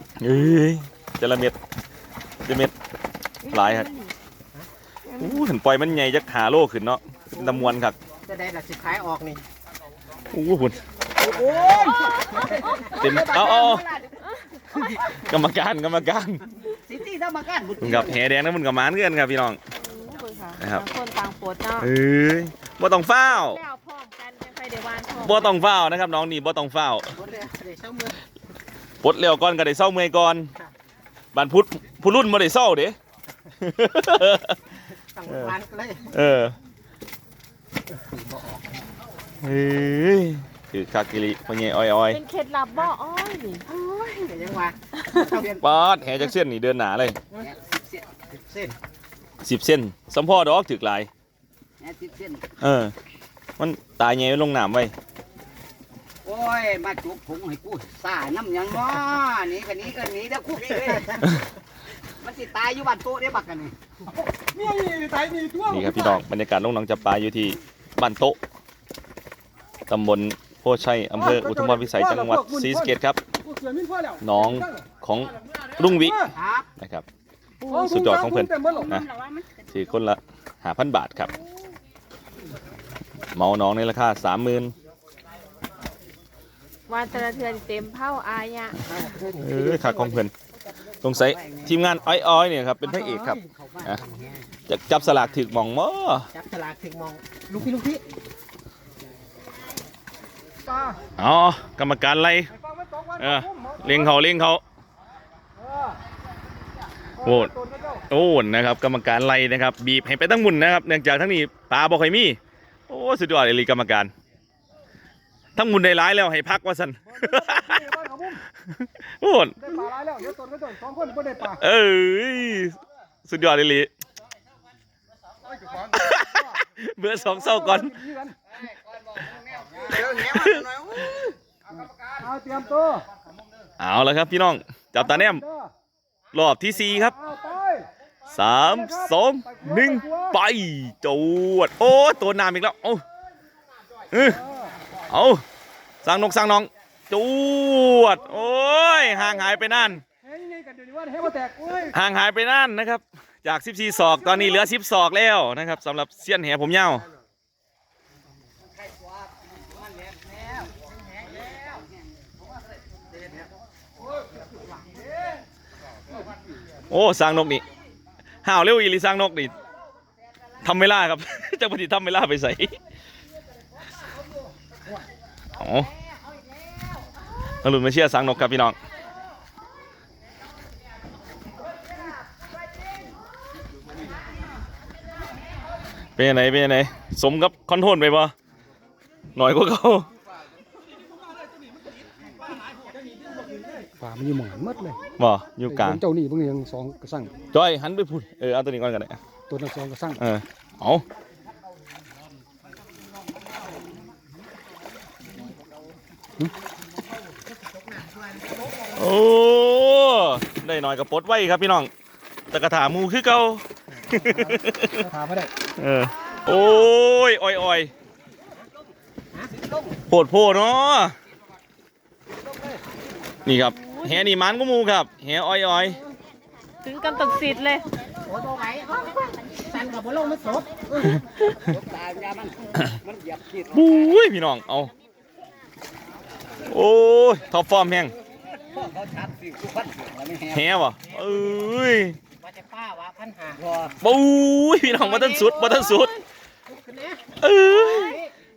เอ้ยจระเม็ดจระเม็ดหลายครับอู้ถึงปล่อยมันใหญ่จักหาโลขึ้นเนาะตะมวนครับจะได้ล่ะสิขายออกนี่อู้หุ่น เต็มเอาเอาเอากรรมการกรรมการสิที่ธรรมการบุตรมึงกับแหแดงนะมึงกับหมานเกินครับพี่น้องเบิ่งค่ะนะครับต่างคนต่างปวดเนาะเอ้ยบ่ต้องเฝ้าวแล้วพร้อมกันจังไฟเดวานพร้อมบ่ต้องเฝ้าวนะครับ น้องนี่บ่ต้องเฝ้าวบ่ได้ได้เช้ามื้อปลดเร็วก่อนก็ได้เศร้าเมื่อยก่อนบันพุทธผู้รุ่นบ่ได้เศร้าเด้ตั้งร้านก็เลยเออเฮ้ย คือคากิริพ่อใหญ่อ้อยอ้อยเป็นเคล็ดลับบ่อ้อยนี่โอ้ยก็ยังว่าเส้นปาดแหจักเส้นนี่เดินหนาเลยเส้นสิบเส้นสมพ่อดอกถึกหลายแง่สิบเส้นเออ มันตายใหญ่ลงน้ำไว้โอ้ยมาจุกผงให้กูซ่าน้ำหยังบ่หนี่กันนี้กันนี้แล้วกูพี่เอ้ยมันสิตายอยู่บ้านโตได้บักกันนี่นี่ตายนี่ตัวนี่ครับพี่น้องบรรยากาศลงหนองจับปลาอยู่ที่บ้านโต๊ะตำบล โพชัยอำเภออุทุมพรพิสัยจังหวัดศรีสะเกษครับเสือมิ้นพ่อแล้วน้องของรุ่งวิครับนะครับ สุดยอดของเพิ่นต็มหมดหรอกนะถือคนละหาพันบาทครับเหมาน้องในราคาสามหมื่นวานแตะเทือนเต็มเผาอายะเออขาของเพื่อนสงสัยทีมงานอ้อยๆเนี่ยครับเป็นพระเอกครับอะจะจับสลากถึกหมองมั้จับฉลากถึงมอง ลูกพี่ลูกพี่ อ๋อกรรมการไล่เออเลี้ยงเขาเลี้ยงเขาโอ้โอ้นะครับ กรรมการไล่นะครับ บีบให้ไปตั้งหมุนนะครับ เนื่องจากทั้งนี้ปลาบอกให้มี โอ้สุดยอดเลยกรรมการ ทั้งหมุนได้ร้ายแล้วให้พักว่าสันโอ้นได้ปลาหลายแล้วเดี๋ยวตนก็ต้องสองคนบ่ได้ปลาเอ้ยสุดยอดเลยลิเบื่อสองเศร้าก่อน เดี๋ยวแหงมาหน่อยเอาเตรียมตัวเอาละครับพี่น้อง จับตาแนมรอบที่สี่ครับเอาไปสามสองหนึ่งไปจวด โอ้ตัวน้ำอีกแล้วเอาเออเอาสร้างนกสร้างน้องจวด โอ้ยห่างหายไปนั่นเฮ้ยนี่กันเดี๋ยวนี้ว่าให้มาแตกเอ้ยห่างหายไปนั่นนะครับ จาก 14ศอกตอนนี้เหลือ 10ศอกแล้วนะครับสำหรับเสี้ยนแหผมยา โอ้สร้างนกนี่ห่าวเร็วอีลีสร้างนกนี่ทำเวลาครับ เจ้าปฏิทำเวลาไปใส่โอ้ตำรวจมาเชียร์สร้างนกครับพี่น้องเป็นยังไงเป็นยังไงสมกับคอนโทรลไปปะหน่อยกว่าเขา ปลามันอยู่หมอนหมดเลยบ่อยู่กลางเจ้านี่เพิ่งยังสองกระสังจอยหันไปพูดเออเอาตัวนี้ก่อนกันเลยตัวนั้นสองกระสังเออเอาโอ้ได้หน่อยกับปลดไว้ครับพี่น้องแต่กระถาหมูคือเก่าถามไม่ได้เออโอ้ยอ้อยอ้อยโผดโพเนาะนี่ครับ แหนี่มันก็มูครับแหอ้อยอ้อยถึงกำตัดสิทธิ์เลยโอ้ยบ่ไหวสันกับบ่ลงไม่สดตายามันมันเหยียบขีดบุ้ยพี่น้องเอาโอ้ยท็อปฟอร์มแห้งพวกเขาชัดสิกูพันเสียงแล้วไม่แหบแหวะเอ้ยว่าจะป้าว่าพันหาพอปุ้ยพี่น้องมาทันสุดมาทันสุดขึ้นนะเอ้ย